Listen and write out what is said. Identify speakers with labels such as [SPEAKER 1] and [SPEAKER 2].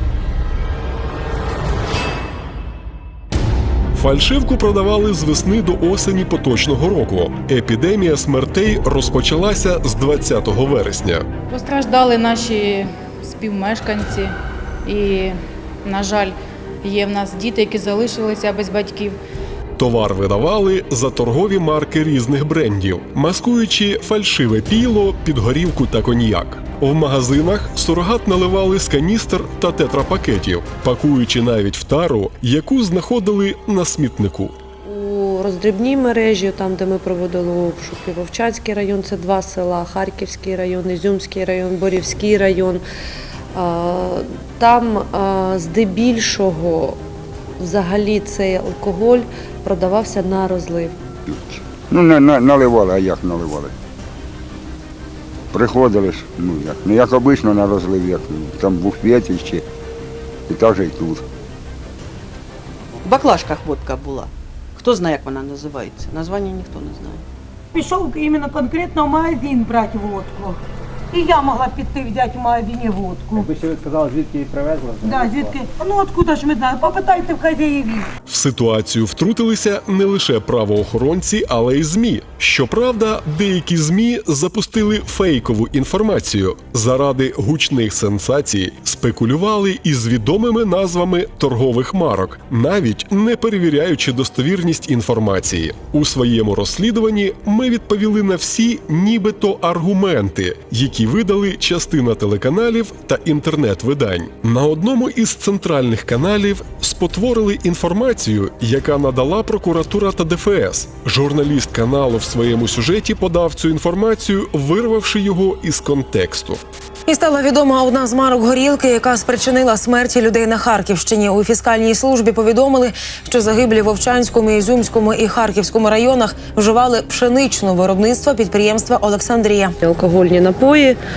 [SPEAKER 1] Фальшивку продавали з весни до осені поточного року. Епідемія смертей розпочалася з 20 вересня.
[SPEAKER 2] Постраждали наші співмешканці, і, на жаль, є в нас діти, які залишилися без батьків.
[SPEAKER 1] Товар видавали за торгові марки різних брендів, маскуючи фальшиве піло, підгорівку та коньяк. В магазинах сурогат наливали з каністр та тетрапакетів, пакуючи навіть в тару, яку знаходили на смітнику.
[SPEAKER 3] У роздрібній мережі, там, де ми проводили обшуки, Вовчанський район це два села, Харківський район, Ізюмський район, Борівський район. А, Там здебільшого взагалі цей алкоголь продавався на розлив.
[SPEAKER 4] Ну, на, на, наливали, а як наливали? Приходили ж, ну як, не як обично на розлив, як ну, там в буфеті чи і так же і тут.
[SPEAKER 5] В баклажках водка була. Хто знає, як вона називається? Названня ніхто не знає.
[SPEAKER 6] Пішов іменно конкретно в магазин брати водку. І я могла піти взяти в магазині водку.
[SPEAKER 7] Ви ще ви сказали, звідки її привезли?
[SPEAKER 6] Да, звідки? Ну откуда ж ми знаємо? Попитайте в хазяїві.
[SPEAKER 1] В ситуацію втрутилися не лише правоохоронці, але й ЗМІ. Щоправда, деякі ЗМІ запустили фейкову інформацію заради гучних сенсацій, спекулювали із відомими назвами торгових марок, навіть не перевіряючи достовірність інформації. У своєму розслідуванні ми відповіли на всі, нібито аргументи, які видали частина телеканалів та інтернет-видань. На одному із центральних каналів спотворили інформацію, яка надала прокуратура та ДФС. Журналіст каналу в своєму сюжеті подав цю інформацію, вирвавши його із контексту.
[SPEAKER 8] І стала відома одна з марок горілки, яка спричинила смерті людей на Харківщині. У фіскальній службі повідомили, що загиблі в Вовчанському, Ізюмському і Харківському районах вживали пшеничного виробництва підприємства Олександрія.
[SPEAKER 3] Алкогольні напої,